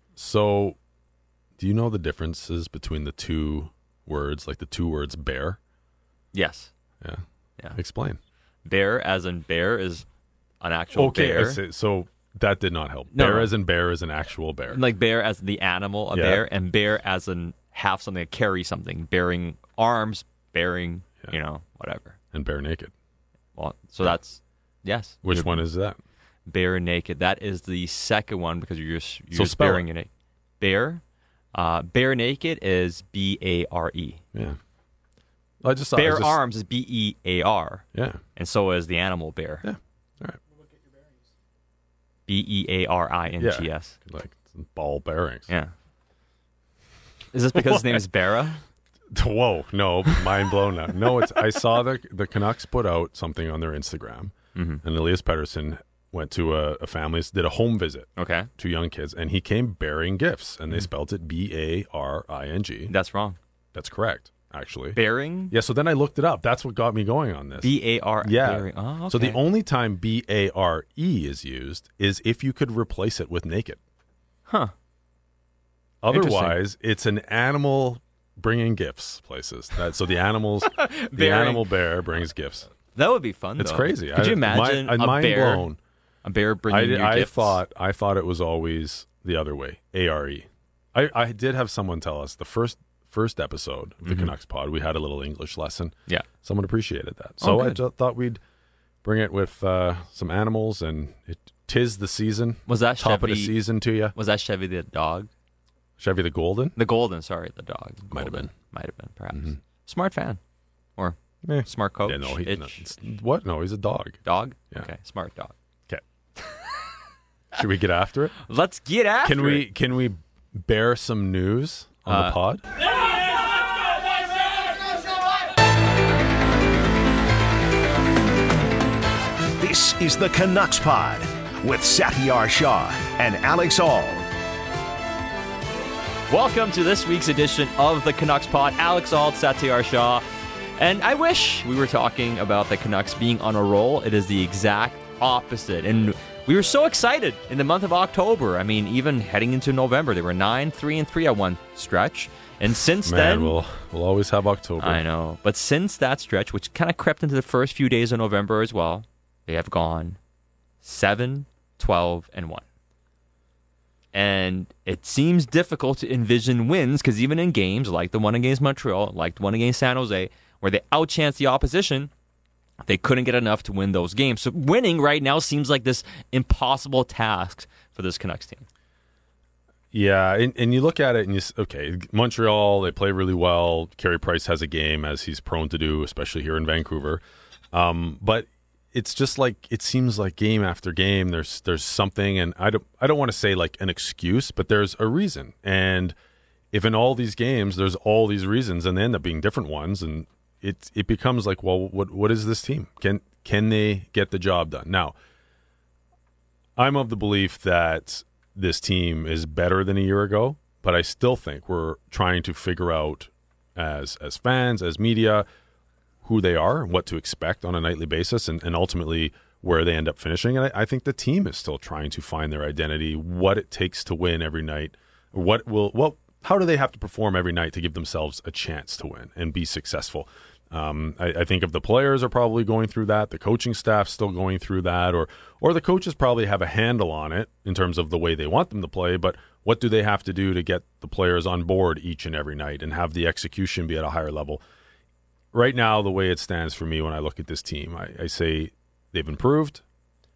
So, do you know the differences between the two words, like the two words bear? Yes. Yeah. Yeah. Explain. Bear, as in bear, is an actual Okay. Bear. see. So that did not help. No, bear no. as in bear is an actual bear. Like bear as the animal, a Yeah. bear, and bear as in have something, carry something, bearing arms, bearing, Yeah. you know, whatever. and bare naked. Well, so that's yes. Which one is that? Bare naked. That is the second one because you're just you're So just spell bearing it. it. Bear. Uh, bare naked is B A R E. Yeah. I just thought I just- arms is B E A R, Yeah. and so is the animal bear. Yeah. All right. B E A R I N G S. Like ball bearings. Yeah. Is this because his name is Barra? Whoa, no, mind blown now. No, it's I saw the the Canucks put out something on their Instagram, Mhm. and Elias Pettersson went to a, a family, did a home visit, Okay, two young kids, and he came bearing gifts, Mm-hmm. and they spelt it B A R I N G. that's wrong. That's correct, actually. Bearing. Yeah, so then I looked it up. That's what got me going on this. B A R. yeah. bearing. Oh, okay. So the only time B A R E is used is if you could replace it with naked. Huh. Otherwise, it's an animal bringing gifts places. That, so the animals, the Bearing. animal bear brings gifts. That would be fun. It's though. crazy. Could I- you imagine my, I'm a mind bear? blown. A bear I, bringing you I gifts? thought I thought it was always the other way. A R E. I, I did have someone tell us the first first episode of the Mm-hmm. Canucks pod. We had a little English lesson. Yeah. Someone appreciated that. So Oh, I thought we'd bring it with uh, some animals, and it tis the season. Was that top of the Chevy- season to you? Was that Chevy the dog? Chevy the Golden. The golden. Sorry, the dog. Might have been. Might have been. Perhaps. Mhm. Smart fan or Eh. smart coach. yeah, no, he, no, what? No, he's a dog. dog. Yeah. Okay, smart dog. Should we get after it? Let's get after Can we it. can we bear some news on Uh, the pod? This is the Canucks Pod with Satiar Shah and Alex Auld. Welcome to this week's edition of the Canucks Pod. Alex Auld, Satiar Shah. And I wish we were talking about the Canucks being on a roll. It is the exact opposite. And we were so excited in the month of October. I mean, even heading into November, they were 9 3 and 3 at one stretch. And since Man, then, we'll we'll always have October. I know. But since that stretch, which kind of crept into the first few days of November as well, they have gone 7, 12, and 1. And it seems difficult to envision wins because even in games like the one against Montreal, like the one against San Jose, where they outchance the opposition, they couldn't get enough to win those games. So winning right now seems like this impossible task for this Canucks team. Yeah, and, and you look at it and you okay, Montreal they play really well. Carey Price has a game as he's prone to do, especially here in Vancouver. Um, but it's just like it seems like game after game there's there's something, and I don't I don't want to say like an excuse, but there's a reason. And if in all these games there's all these reasons, and they end up being different ones, and it it becomes like, well, what what is this team? Can can they get the job done now? I'm of the belief that this team is better than a year ago, but I still think we're trying to figure out as as fans, as media, who they are, and what to expect on a nightly basis, and, and ultimately where they end up finishing. And I, I think the team is still trying to find their identity, what it takes to win every night, what will well, how do they have to perform every night to give themselves a chance to win and be successful? Um, I, I think if the players are probably going through that, the coaching staff still going through that, or or the coaches probably have a handle on it in terms of the way they want them to play. But what do they have to do to get the players on board each and every night and have the execution be at a higher level? Right now, the way it stands for me when I look at this team, I, I say they've improved,